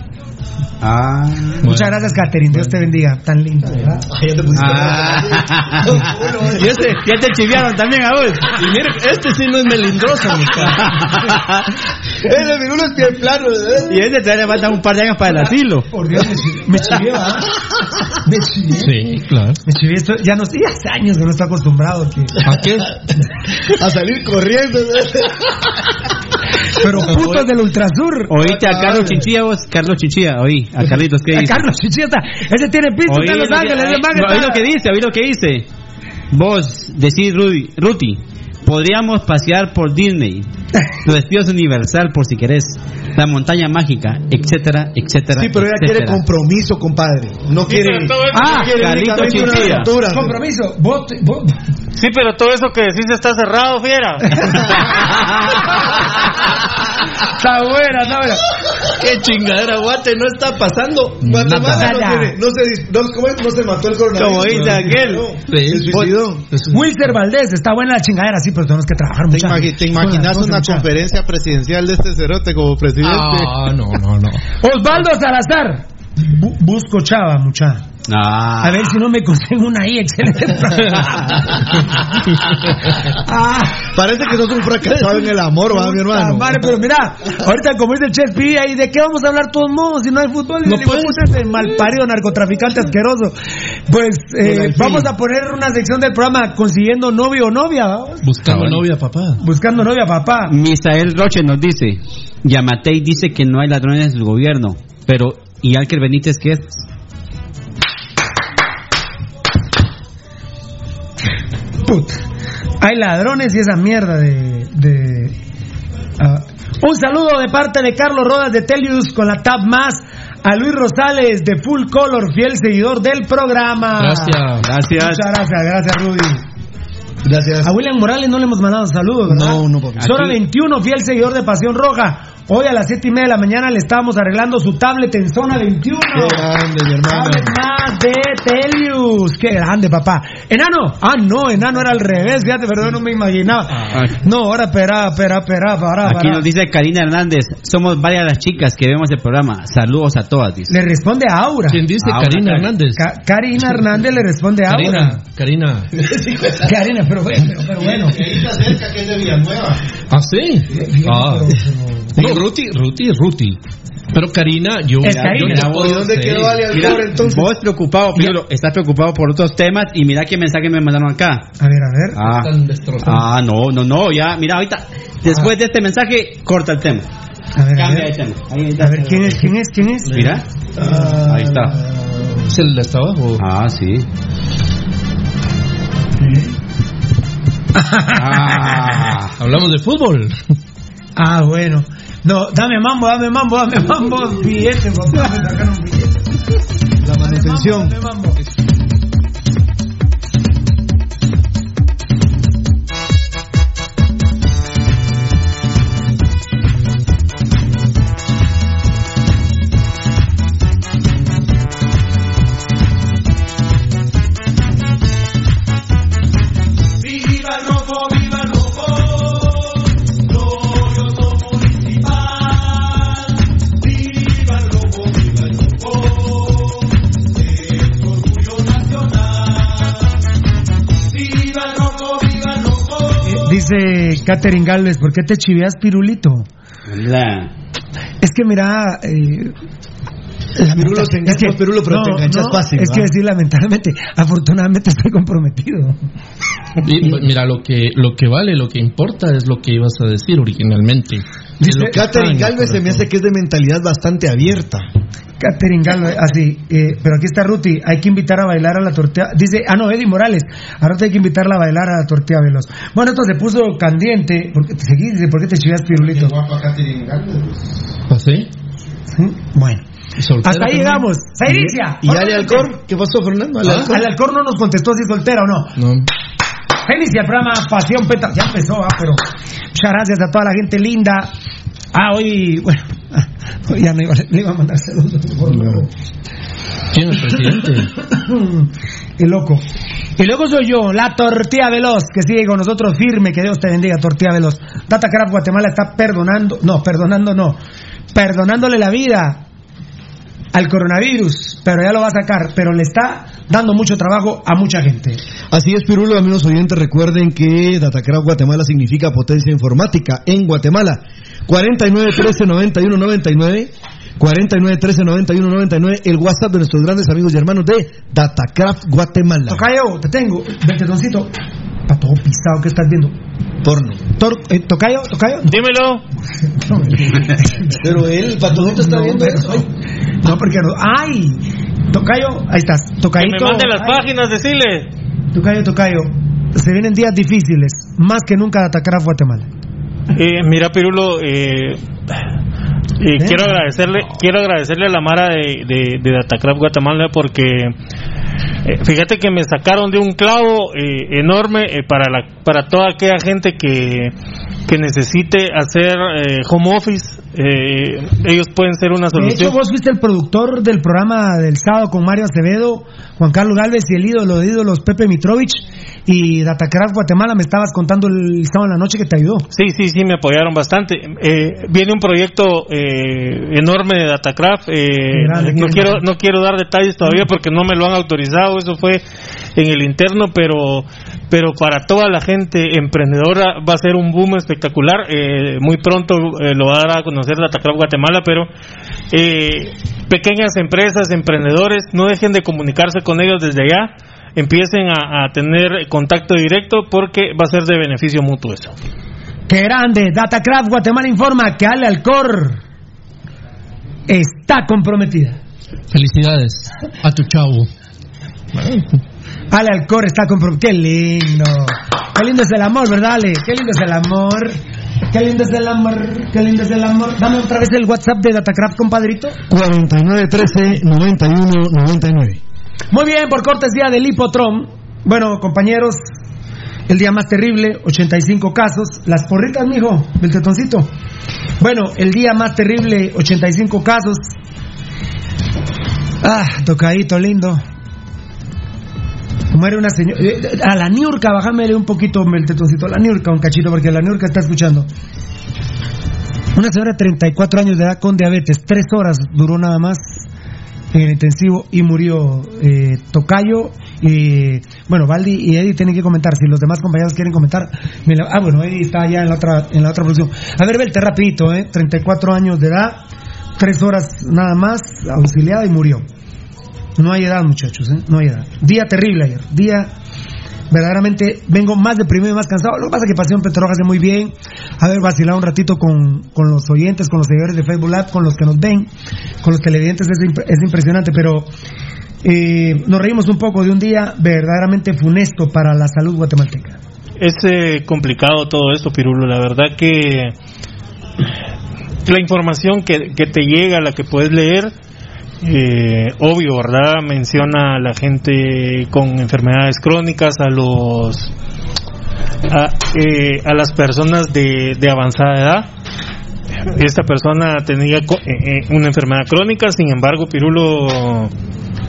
Ah. Muchas gracias, Catherine. Dios te bendiga. Tan. Ay, ya te pusiste Ah. y este, ya te chiviaron también a vos. Y mire, este sí no es melindroso. Ese virulo es pie plano, ¿verdad? Y este te le falta un par de años para el asilo. Por Dios, me chivié. ¿verdad? Me chivié. Sí, claro. Me chivié. Esto, ya, no, ya hace años que no estoy acostumbrado. ¿A qué? A salir corriendo, ¿verdad? Pero putos del Ultrasur. Oíste a Carlos Chinchilla vos, Carlos Chinchilla, oí, a Carlitos, ¿qué A dice? Carlos Chichieta. Ese tiene piso Oí en Los lo que- Ángeles. oí lo que dice, oí lo que dice. Vos decís Rudy, Ruti, Podríamos pasear por Disney, los estudios Universal por si querés, la montaña mágica, etcétera, etcétera. Sí, pero ella quiere etcétera. compromiso, compadre. No Sí, quiere. Ah, quiere Carlito. Compromiso. Vos, vos- Sí, pero todo eso que decís está cerrado, fiera. Está buena, está buena. Qué chingadera, Guate, no está pasando. Guatemala no, Nada. tiene, no, se, no, ¿cómo es? no se mató el coronavirus. Como dice aquel. No, Sí. se suicidó. Wilser Valdés, está buena la chingadera, sí, pero tenemos que trabajar ¿Te, mucho. imagi- te imaginas una conferencia presidencial de este cerote como presidente? Ah, no, no, no. Osvaldo Salazar. Bu- busco chava, mucha. Ah. A ver si no me consigo una ahí, excelente. ah, Parece que sos un fracasado en el amor, va, mi hermano. Madre, pero mira, ahorita como dice el Chespi, ahí de qué vamos a hablar todos modos si no hay fútbol. No puedes. malparido narcotraficante asqueroso. Pues eh, vamos a poner una sección del programa consiguiendo novio o novia, vamos. Buscando novia, papá. Buscando novia, papá. Misael Roche nos dice, Yamatei dice que no hay ladrones en el gobierno, pero ¿y Alker Benítez qué es? Puta. Hay ladrones y esa mierda de. de ah. Un saludo de parte de Carlos Rodas de Telius con la Tab Más. A Luis Rosales de Full Color, fiel seguidor del programa. Gracias. Gracias. Muchas gracias, gracias Rudy. Gracias. A William Morales no le hemos mandado saludos, ¿verdad? No, no, papi. Zona Aquí- 21, fiel seguidor de Pasión Roja. Hoy a las 7 y media de la mañana le estábamos arreglando su tablet en Zona 21. Qué grande, mi hermano. Tablet más de Telius. Qué grande, papá. Enano. Ah, no, enano era al revés. Fíjate, perdón, no me imaginaba. No, ahora, espera, espera, espera, para, Aquí nos dice Karina Hernández, somos varias las chicas que vemos el programa. Saludos a todas, dice. Le responde a Aura. ¿Quién dice? Ahora, Karina. Hernández. Ca- Karina Hernández le responde a Aura. Karina, Karina. Karina, pero bueno, pero, bueno. cerca que es de Villanueva. ¿Ah, sí? Ah. No, Ruti, Ruti, Ruti. Pero Karina, yo... Es Karina. te puedo ¿Y dónde quedó Ale Mira, Alcor entonces? vos preocupado, Pirulo, estás preocupado por otros temas y mira qué mensaje me mandaron acá. A ver, a ver. Ah, Están destrozando. ah no, no, no, ya, mira, ahorita, después de este mensaje, corta el tema. A ver, a Cambia de ver. tema. Ahí está. A ver, ¿quién es? ¿Quién es? ¿Quién es? Mira, ahí está. ¿Es el de hasta abajo? Ah, sí. Ah, Hablamos de fútbol. Ah, bueno. No, dame mambo, dame mambo, dame mambo. Billete, papá, me sacaron billete. La manutención. Dame mambo. Viva Dice Catherine Galvez, ¿por qué te chiveas, pirulito? Es que mira, eh, Pirulo, te enganchas, Pirulo, pero te enganchas fácil, Es que decir lamentablemente, afortunadamente estoy comprometido. Y, mira, lo que, lo que vale, lo que importa es lo que ibas a decir originalmente. Es lo que Catherine Galvez se me hace que es de mentalidad bastante abierta. Catherine Galvez, así, eh, pero aquí está Ruti, hay que invitar a bailar a la tortilla, dice, ah no, Eddie Morales, ahora hay que invitarla a bailar a la tortilla veloz. Bueno, esto se puso candente, porque te seguí, dice, ¿por qué te chiveas, pirulito? Guapa Catherine Galvez. ¿Ah, sí? ¿Sí? Bueno, Soltera hasta ahí también. llegamos. Zairicia. ¿Y Ale Alcor? ¿Qué pasó, Fernando? Ale ¿Ah? Alcor. Al Alcor no nos contestó si soltera o no. No. El programa Pasión Peta. Ya empezó, ah, pero muchas gracias a toda la gente linda. Ah, hoy, bueno, hoy ya no iba, le iba a mandar saludos. favor. ¿Quién es el presidente? El loco. Y luego soy yo, la tortilla veloz, que sigue con nosotros firme, que Dios te bendiga, tortilla veloz. Datacraft Guatemala está perdonando, no, perdonando no, perdonándole la vida al coronavirus, pero ya lo va a sacar, pero le está dando mucho trabajo a mucha gente. Así es, Pirulo, amigos oyentes, recuerden que Datacraft Guatemala significa potencia informática en Guatemala. 49 13 91 99 49 13 91 99 el WhatsApp de nuestros grandes amigos y hermanos de Datacraft Guatemala. Tocayo, te tengo, ventetoncito. Para todo pisado que estás viendo. Porno. Tor- eh, tocayo, tocayo. Dímelo. Pero él, Patoncito, está No, viendo pero- eso. No, porque no. ¡Ay! Tocayo, ahí estás. Que Tocayito. me mande las Ay, páginas, decirle. Tocayo, tocayo. se vienen días difíciles, más que nunca de atacar a Guatemala. Eh, mira, Pirulo, eh, eh, quiero agradecerle, quiero agradecerle a la Mara de, de, de Datacraft Guatemala porque eh, fíjate que me sacaron de un clavo eh, enorme eh, para la, para toda aquella gente que, que necesite hacer eh, home office. eh, ellos pueden ser una De solución. hecho, vos fuiste el productor del programa del sábado con Mario Acevedo, Juan Carlos Galvez y el ídolo de ídolos Pepe Mitrovich y Datacraft Guatemala. Me estabas contando el sábado en la noche que te ayudó. Sí, sí, sí, me apoyaron bastante. Eh, viene un proyecto eh, enorme de Datacraft. eh, grande, no quiero grande. no quiero dar detalles todavía porque no me lo han autorizado. Eso fue en el interno, pero pero para toda la gente emprendedora va a ser un boom espectacular. Eh, muy pronto eh, lo va a dar a conocer Datacraft Guatemala, pero eh, pequeñas empresas, emprendedores, no dejen de comunicarse con ellos desde allá. Empiecen a, a tener contacto directo porque va a ser de beneficio mutuo eso. Qué grande. Datacraft Guatemala informa que Ale Alcor está comprometida. Felicidades a tu chavo. Ale Alcor está comprometida. Qué lindo. Qué lindo es el amor, ¿verdad, Ale? Qué lindo es el amor. Qué lindo es el amor. Qué lindo es el amor. Dame otra vez el WhatsApp de Datacraft, compadrito. 4913-9199. Muy bien, por cortesía del Hipotrom. Bueno, compañeros, el día más terrible, 85 casos. Las porritas, mijo, del tetoncito. Bueno, el día más terrible, 85 casos. Ah, tocadito lindo. Muere una señora. eh, A la Niurka, bájamele un poquito el tetoncito. A la Niurka, un cachito, porque la Niurka está escuchando. Una señora de 34 años de edad con diabetes, tres horas duró nada más en el intensivo y murió eh, Tocayo y bueno Valdi y Eddie tienen que comentar. Si los demás compañeros quieren comentar me la- ah bueno Eddie está ya en la otra en la otra producción. A ver velte rapidito eh 34 años de edad tres horas nada más auxiliada y murió. No hay edad muchachos ¿eh? no hay edad. Día terrible ayer día verdaderamente vengo más deprimido y más cansado. Lo que pasa es que Pasión Petrolera hace muy bien. Haber vacilado un ratito con, con los oyentes, con los seguidores de Facebook Live, con los que nos ven, con los televidentes, es, imp- es impresionante, pero eh, nos reímos un poco de un día verdaderamente funesto para la salud guatemalteca. Es eh, complicado todo esto, Pirulo. La verdad que la información que, que te llega, la que puedes leer, eh, obvio, ¿verdad? Menciona a la gente con enfermedades crónicas, a los a, eh, a las personas de, de avanzada edad. Esta persona tenía eh, eh, una enfermedad crónica, sin embargo, Pirulo,